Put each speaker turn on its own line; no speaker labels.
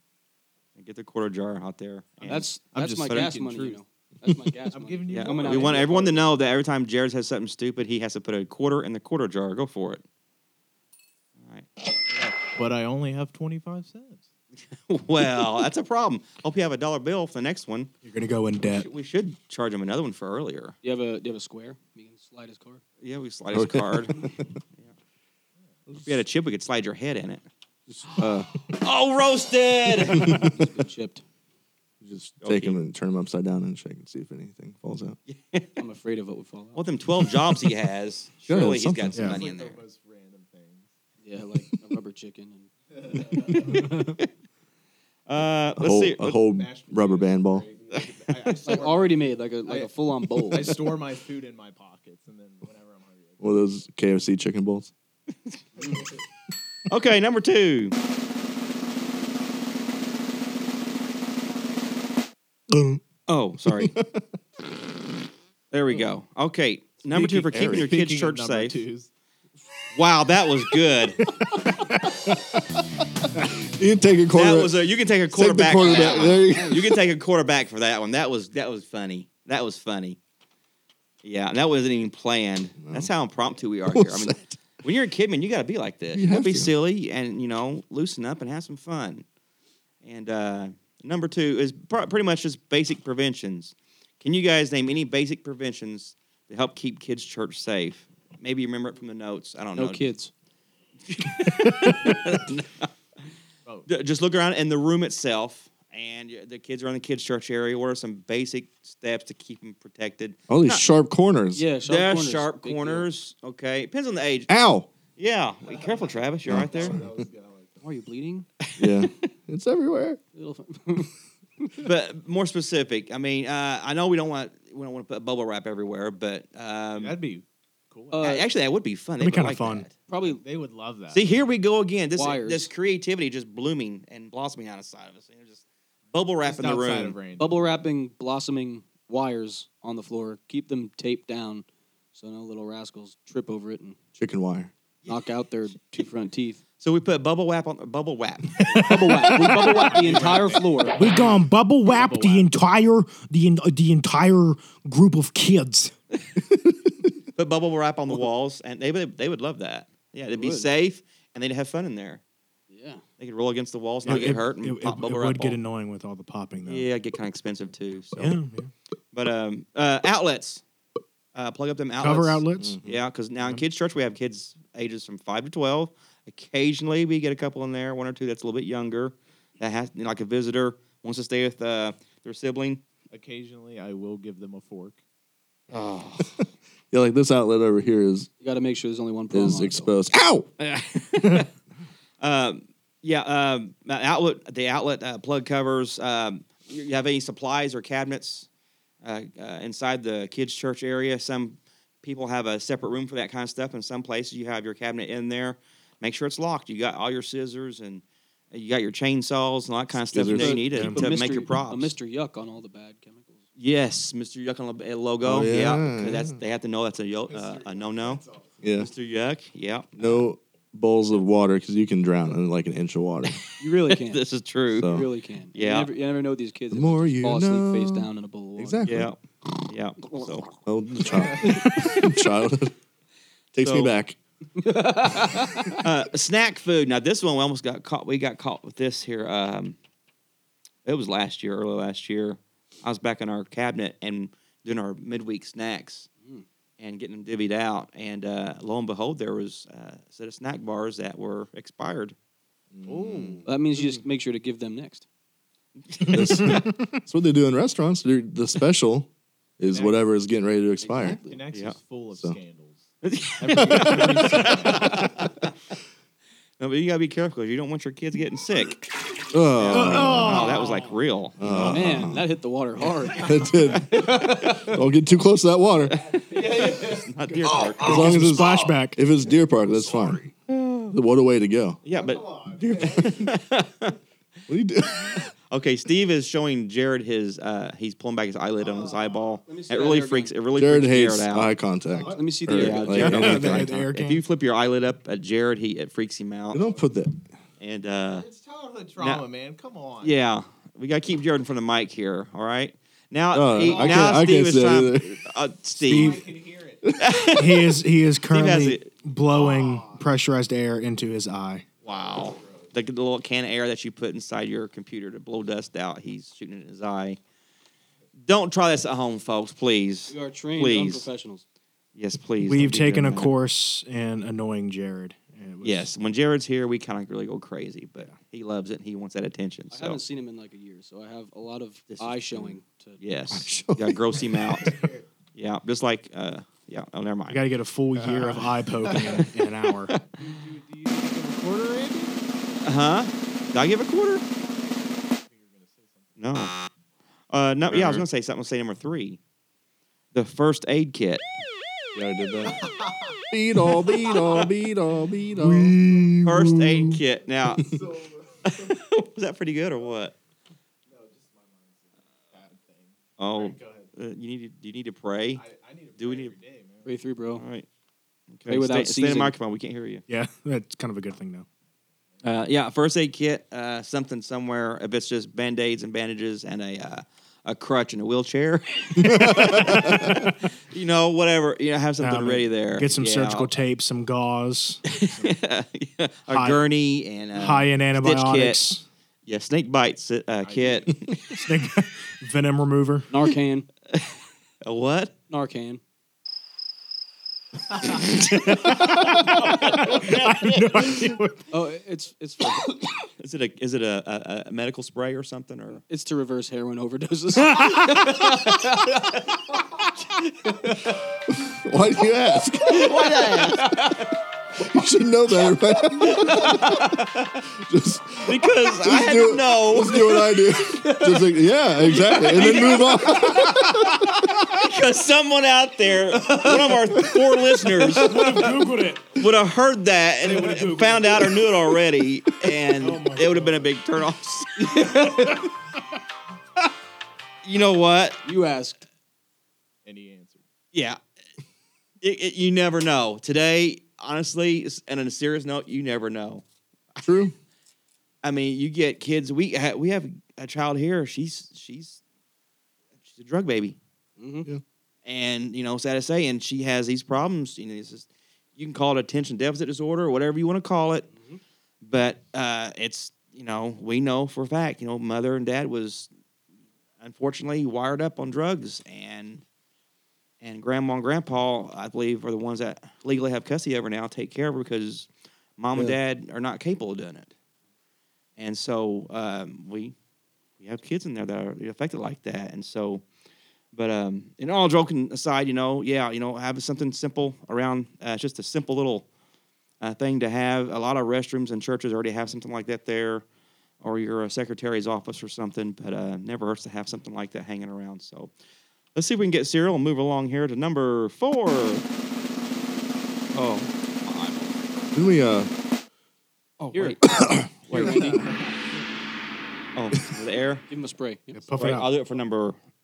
Get the quarter jar out there. and-
That's
I'm
that's
just
my gas
speaking
money. You
truth.
know. That's my gas
I'm
money.
giving you
Yeah,
money.
Coming out
we
of
want
your
everyone to
pocket.
know that every time Jared has something stupid, he has to put a quarter in the quarter jar. Go for it. All right.
But I only have 25 cents.
Well, that's a problem. Hope you have a dollar bill for the next one.
You're gonna go in debt.
We should charge him another one for earlier.
Do you have a do you have a square? You can slide his car.
Yeah, we slide his card. yeah. If you had a chip, we could slide your head in it.
uh,
Oh, roasted!
It's been chipped.
just
Okay.
take them and turn them upside down and shake and see if anything falls out.
I'm afraid of what would fall out.
With them twelve jobs he has,
Gotta have
surely he's got
something.
some
Yeah.
money in there.
most random things.
Yeah, like a rubber chicken. And
Uh,
A
let's
whole,
see.
a
Oh,
whole rubber band ball.
I,
like already made, like a like a
I-
full on bowl.
I store my food in my pockets, and then whenever I'm hungry,
One of those KFC chicken bowls.
Okay, number two. Oh, sorry. there we go. Okay, number two for keeping your kids' church safe. Wow, that was good.
You can take a quarter.
that was a. You can take a
take the
quarterback. for that
quarterback.
one.
There you go.
You can take a quarterback for that one. That was that was funny. That was funny. Yeah, and that wasn't even planned. That's how impromptu we are here. I mean, when you're a kid, man, you got to be like this.
You
You, got to
have
be
to.
silly and you know loosen up and have some fun. And uh, number two is pr- pretty much just basic preventions. Can you guys name any basic preventions to help keep kids' church safe? Maybe you remember it from the notes. I don't
No
know.
kids.
D- just look around in the room itself, and y- the kids are in the kids' church area. What are some basic steps to keep them protected?
All these
Not-
sharp corners.
Yeah, sharp
They're
corners.
sharp
Big deal.
corners. Okay, depends on the age.
Ow.
Yeah, Be careful, Travis. You're right there.
Oh, are you bleeding?
Yeah. it's everywhere.
Little
But more specific, I mean, uh, I know we don't want we don't want to put bubble wrap everywhere, but um,
that'd be cool.
Uh,
a- actually that would be fun.
That'd
They
be
would
kinda
like
fun.
that.
probably
they would love that.
See, here we go again. This
Wires.
this creativity just blooming and blossoming out inside of us. You know, just bubble wrap
Just
in the
outside
room.
of random.
bubble wrapping blossoming wires on the floor. Keep them taped down so no little rascals trip over it and
Chicken wire.
knock out their two front teeth.
So we put bubble wrap on bubble wrap.
Bubble wrap. We bubble wrap the entire floor.
We gone bubble wrap
Bubble
the
wrap.
entire the en- uh, the entire group of kids.
put bubble wrap on the walls, and they would they would love that. Yeah, it'd be
would.
safe, and they'd have fun in there.
Yeah.
They could roll against the walls, not
It-
get
it-
hurt, and
it,
pop
it-
bubble
it
wrap.
would get
all-
annoying with all the popping though.
yeah, it'd get kind of expensive too. So,
Yeah, yeah.
but um, uh, outlets, uh, plug up them outlets. Mm-hmm.
Cover outlets.
Yeah, because now in kids' church we have kids ages from five to twelve. Occasionally we get a couple in there, one or two that's a little bit younger that has you know, like a visitor wants to stay with uh, their sibling.
Occasionally, I will give them a fork.
Yeah, like this outlet over here is
You got to make sure there's only one problem.
is
on it, though.
exposed. Ow.
Um, yeah, um, the outlet the outlet uh, plug covers. Um, you you have any supplies or cabinets uh, uh, inside the kids' church area? Some people have a separate room for that kind of stuff, and some places you have your cabinet in there. Make sure it's locked. You got all your scissors and uh, you got your chainsaws and all that kind of stuff that
Scissors.
you need to,
Keep
to
mystery,
make your props.
A Mr. Yuck on all the bad chemicals.
Yes, Mr. Yuck on the logo.
Oh,
yeah,
yeah,
'cause
yeah.
that's they have to know that's a yo, uh, a no no.
Yeah.
Mr. Yuck. Yeah,
No bowls of water because you can drown in like an inch of water.
You really can.
this is true.
So-
You really can.
Yeah.
You never, you never know these kids.
The
that
more
just
you
fall asleep face
know.
down in a bowl of water.
Exactly.
Yeah, yeah. So
Oh, the child. childhood. Takes me
So-
back.
uh, snack food. Now this one we almost got caught. We got caught with this here. Um, it was last year, early last year. I was back in our cabinet and doing our midweek snacks
Mm.
and getting them divvied out. And uh, lo and behold, there was uh, a set of snack bars that were expired.
Ooh.
That means you
Mm.
just make sure to give them next.
That's, that's what they do in restaurants. They're- The special is
Yeah.
whatever is getting ready to expire.
Exactly.
Connects
Yeah.
is full of
So.
scandals.
No, but you gotta be careful 'cause you don't want your kids getting sick.
Oh,
Oh, that was like real.
Oh, man, that hit the water hard.
That's it. Don't get too close to that water. As
Not deer park.
long as it's
Splashback.
If it's Deer Park, that's fine. What a way to go.
Yeah, but
What do you do?
okay. Steve is showing Jared his. Uh, he's pulling back his eyelid on his eyeball.
Oh. Let me see
It
that
really
hair
freaks. It really
Jared
freaks
hates
Jared out.
eye contact.
Let me see
Or,
the air.
like,
gun.
Jared-
anything.
Jared- The air
if
can.
you flip your eyelid up at Jared, he it freaks him out.
You don't put that.
And uh,
It's childhood trauma, man. Come on.
yeah, we gotta keep Jared in front of Mike here. All right. Now,
No,
he-
Uh, I can't-
now
I
Steve
can't
is
see that
trying. Uh,
I
Steve,
can hear it.
he is he is
has
currently
it.
blowing
Ah.
pressurized air into his eye.
wow, the, the little can of air that you put inside your computer to blow dust out, he's shooting it in his eye. Don't try this at home, folks. Please,
We are trained
Please.
unprofessionals.
yes, please. don't
We've
be
taken a
doing that.
course in annoying Jared. and it was-
Yes, when Jared's here, we kind of really go crazy, but he loves it. and He wants that attention.
I
So
haven't seen him in like a year, so I have a lot of
This is
eye
true.
showing. To
yes, you gotta gross him out. yeah, just like uh, yeah. Oh, never
I
mind.
got to get a full year of eye poking in, in an hour.
Huh? Uh-huh. Did I give a quarter? No. Uh, no. Yeah, I was gonna say something. I'll Say number three, the first aid kit.
You already did that. Beat all, beat all, beat all, beat all.
First aid kit. Now, was that pretty good or what? Oh,
Go ahead.
uh, you need to, do you need to pray?
I, I need to
Do we
pray
need-
every day, man.
Ray three, bro.
All right.
Pray without
stay, stay in the
ceasing.
microphone. We can't hear you.
Yeah, that's kind of a good thing though.
Uh, yeah, first aid kit, uh, something somewhere. If it's just band aids and bandages and a uh, a crutch and a wheelchair, you know, whatever. You know, have something
Nah, man.
ready there.
Get some
Yeah.
surgical tape, some gauze,
Yeah. a
High-
gurney and a
high end
stitch Kit.
antibiotics,
Yeah, snake bites uh, kit.
snake venom remover.
Narcan.
a what?
Narcan. Oh, it's it's for,
Is it a is it a, a, a medical spray or something or?
it's to reverse heroin overdoses.
Why do you ask? Why you should know better, man. just,
Because I had
do
to
it.
know.
just do what I do. Just like, yeah, exactly. And then move on.
Because someone out there, one of our four listeners,
Googled it.
would have heard that and found out or knew it Oh already, and it would have been a big turnoff. you know what?
you asked.
And he answered.
Yeah, it, it- you never know. Today, honestly, s- and on a serious note, you never know.
True.
I mean, you get kids. We ha- we have a child here. She's she's she's a drug baby.
Mhm.
Yeah.
And you know, sad to say, and she has these problems. You know, it's just, you can call it attention deficit disorder or whatever you want to call it, but uh, it's you know we know for a fact. You know, mother and dad was unfortunately wired up on drugs, and and grandma and grandpa, I believe, are the ones that legally have custody of her now. Take care of her because mom and dad are not capable of doing it. And so um, we we have kids in there that are affected like that. And so, but um, and all joking aside, you know, yeah, you know, have something simple around. Uh, just a simple little uh, thing to have. A lot of restrooms and churches already have something like that there, or your uh, secretary's office or something. But uh, never hurts to have something like that hanging around. So. Let's see if we can get Cyril and move along here to number four. Oh,
Didn't we uh
Oh,
You're-
wait.
Wait, Randy. oh, the air.
Give him a spray.
Yeah,
Yep.
puff
Wait,
it out.
I'll do it for number.